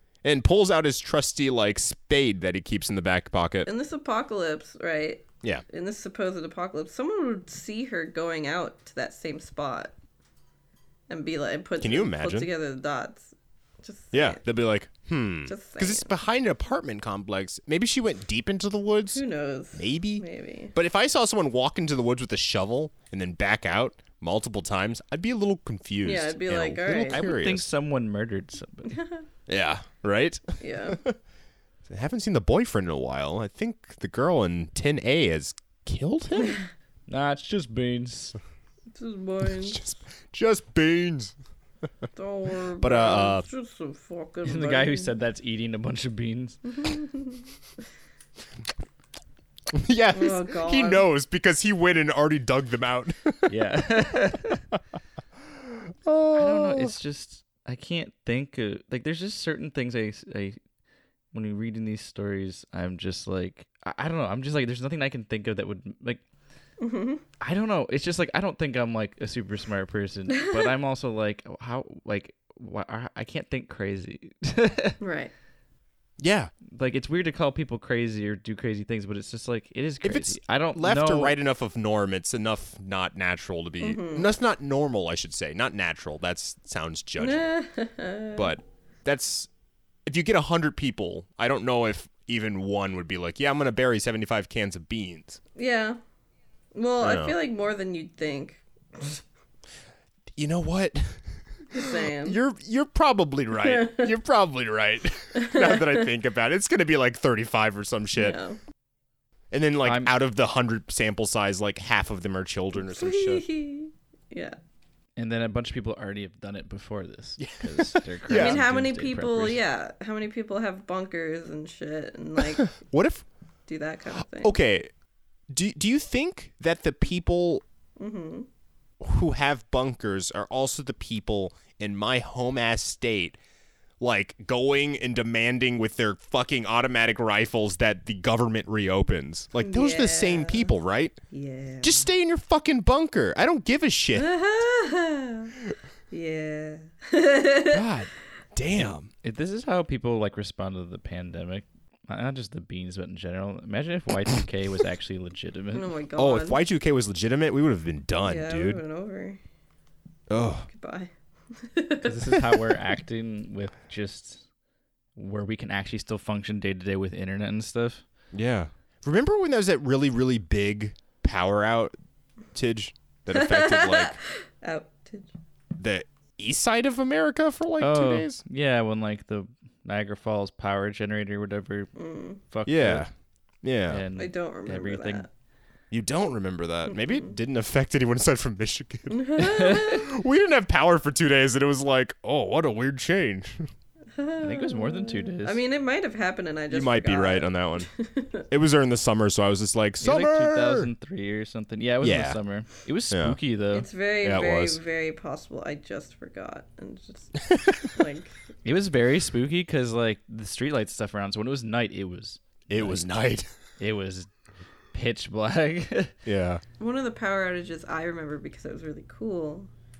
and pulls out his trusty like spade that he keeps in the back pocket. In this apocalypse, right? Yeah, In this supposed apocalypse, someone would see her going out to that same spot, and be like, and put Can you put imagine? together the dots? Just yeah, saying. they'll be like, hmm, Just because it's saying. behind an apartment complex. Maybe she went deep into the woods. Who knows? Maybe. Maybe. But if I saw someone walk into the woods with a shovel and then back out multiple times, I'd be a little confused. Yeah, I'd be and a like, all little right. I I would think curious. someone murdered somebody. Yeah, right. Yeah. I haven't seen the boyfriend in a while. I think the girl in 10A has killed him. nah, it's just beans. This is boring. just, just beans. Don't worry But, about uh, it. It's just some fucking. And the guy who rain. said that's eating a bunch of beans. yeah, Oh, he's- he God. knows because he went and already dug them out. Yeah. I don't know. Oh. It's just I can't think of like. There's just certain things I I when we read in these stories, I'm just like I, I don't know. I'm just like there's nothing I can think of that would like. Mm-hmm. I don't know. It's just like I don't think I'm like a super smart person, but I'm also like "Oh, how like why, I- I can't think crazy. Right. yeah, like it's weird to call people crazy or do crazy things, but it's just like it is crazy. if it's I don't left know. or right enough of norm, it's enough not natural to be. Mm-hmm. That's not normal, I should say. Not natural. That sounds judging, but that's if you get hundred people, I don't know if even one would be like, yeah, I'm gonna bury 75 cans of beans. yeah. Well, I, know. feel like more than you'd think. You know what? Just saying. You're you're probably right. you're probably right. now that I think about it, it's gonna be like 35 or some shit. Yeah. And then like I'm- out of the hundred sample size, like half of them are children or some shit. yeah. And then a bunch of people already have done it before this. 'cause they're crazy I mean, how many doomsday people? preppers. Yeah, how many people have bunkers and shit and like What if do that kind of thing? okay. Do do you think that the people who have bunkers are also the people in my home ass state like going and demanding with their fucking automatic rifles that the government reopens? Like those are the same people, right? Yeah. Just stay in your fucking bunker. I don't give a shit. yeah. God damn. If this is how people like respond to the pandemic, not not just the beans, but in general, imagine if Y2K was actually Oh legitimate. my god. Oh, if Y2K was legitimate, we would have been done, yeah, dude. Moving over. Ugh. Goodbye. 'Cause this is how we're acting with just where we can actually still function day to day with internet and stuff. Yeah. Remember when there was that really, really big power outage that affected like Out. the east side of America for like two days? Oh, yeah, when like the Niagara Falls power generator, or whatever, Mm. fucked Yeah. up yeah. and I don't remember everything. that. You don't remember that. Maybe it didn't affect anyone aside from Michigan. we didn't have power for two days and it was like, oh, what a weird change. I think it was more than two days. I mean, it might have happened, and I just you might be forgot. right on that one. it was during the summer, so I was just like, It was summer! like 2003 or something. Yeah, it was in Yeah. the summer. It was Yeah. spooky though. It's very, Yeah, it very, was. very possible. I just forgot and just like It was very spooky because like the streetlight stuff around. So when it was night, it was it was night. it was pitch black. yeah. one of the power outages I remember because it was really cool